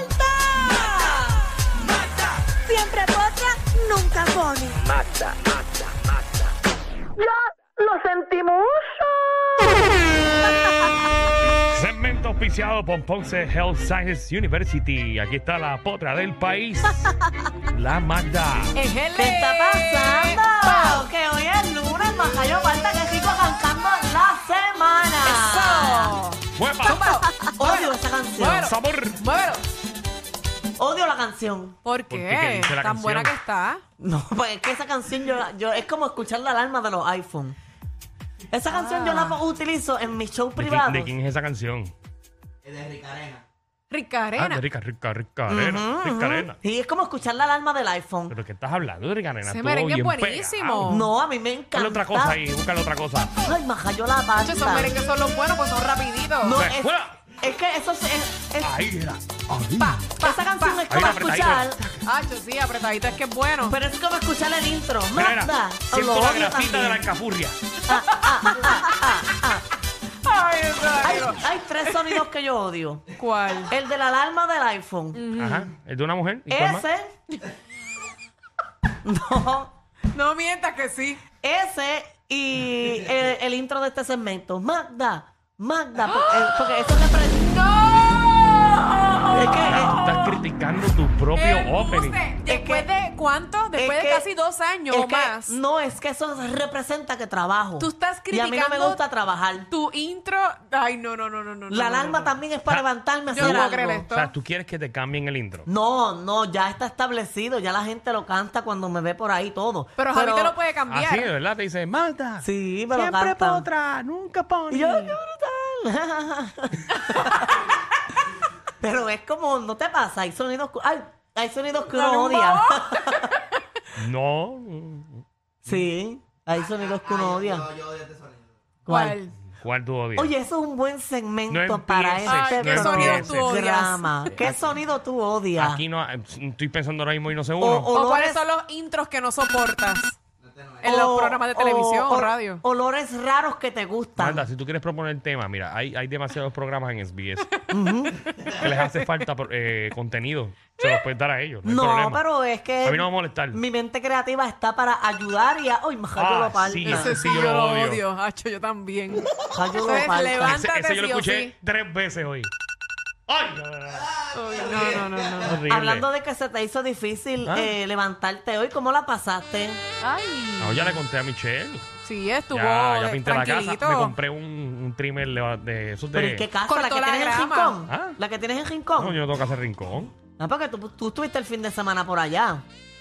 Siempre potra, nunca pone. Segmento auspiciado por Ponce Health Science University. Aquí está la potra del país, la Magda. ¿Qué está pasando? Que hoy es lunes, majayo, falta que sigo arrancando la semana. ¡Mueva! Odio esa canción. Bueno. ¡Sabor! Bueno, Odio la canción. ¿por qué? qué? ¿Qué dice la Tan canción? buena que está. No, pues es que esa canción yo, la- yo es como escuchar la alarma de los iPhone. Esa canción yo la utilizo en mis shows Ah. ¿De quién, privados. de quién es esa canción? Rica Ah, Arena. de Rica, Rica, Rica Arena. Rica Arena. Y es como escuchar la alarma del iphone ¿Pero qué estás hablando de Rica Arena? Ese Estuvo merengue es bien buenísimo. pegado. No, a mí me encanta. Búscale otra cosa ahí, búscale otra cosa. Ay, majayo la Che, pasta. esos merengues son los buenos, pues son rapiditos. No, Ve, es, fuera. es que eso es, es- es- Ahí era. Ahí. Pa, pa, esa canción pa. es como Ah, Ahí la apretadita. escuchar. Ah, yo sí, apretadito es que es bueno. Pero es como escuchar el intro. Mira, mira, Magda. Siento Lo la odio grasita también. de la alcapurria. Ay, Dios hay, mío. hay tres sonidos que yo odio. ¿Cuál? El de la alarma del iPhone. Ajá. ¿Es de una mujer? ¿Y cuál más? Ese. No. No mientas que sí. Ese y el, el intro de este segmento. Magda. Magda. por- eh, Porque eso es pre- ¡No! Es que, Tú eh, Estás criticando tu propio opening. Eh, Después que- de cuánto? Después es de que- casi dos años es o que- más. No, es que eso representa que trabajo. Tú estás Y a mí no me criticando- gusta trabajar. Tu intro. Ay, no, no, no, no, La no. no, no, alarma no. también es para Ah, levantarme a Yo no hacer puedo creer algo. esto. O sea, tú quieres que te cambien el intro. No, no, ya está establecido, ya la gente lo canta cuando me ve por ahí todo. Pero Javi te lo puede cambiar. Así, de verdad, te dice, Magda. Sí, me lo Siempre cantan. potra, nunca pone. Y yo, ¡qué brutal! Pero es como, ¿no te pasa? Hay sonidos, cu- ay, hay sonidos que uno odia. No. mm, sí, hay sonidos que uno odia. ¿Cuál? ¿Cuál tú odias? Oye, eso es un buen segmento No para empieces, este Ay, ¿qué programa. sonido tú odias? ¿Qué sonido tú odias? Aquí no, eh, estoy pensando ahora mismo y no sé uno. O- ¿O Olores- cuáles son los intros que no soportas? En O- los programas de televisión o, o- radio. Olores raros que te gustan. Magda, si tú quieres proponer tema, mira, hay, hay demasiados programas en SBS que les hace falta pro- eh, contenido. Se los puedes dar a ellos. No, hay No, problema. pero es que. A mí no me va a molestar. Mi mente creativa está para ayudar y. a- ¡Ay, maja, yo Ah, lo parto! sí, Ese Ese sí sí yo lo lo odio. odio, Hacho, yo también. Maja, yo lo Entonces, parto. ese, levántate ese yo lo sí o escuché sí. tres veces hoy. ¡Ay! no, no, no, no, Uy, No, no, no, no. horrible. Hablando de que se te hizo difícil Ah. eh, levantarte hoy, ¿cómo la pasaste? Ay, No, ya le conté a Michelle. sí, estuvo Ya, ya eh, pinté la casa. tranquilito. Me compré un, un trimmer de, de esos de. ¿Pero en qué casa? Cortó ¿La que la tienes en grama. Rincón? Ah. ¿La que tienes en No, Rincón? yo no tengo que hacer rincón. Ah, porque tú, tú estuviste el fin de semana por allá.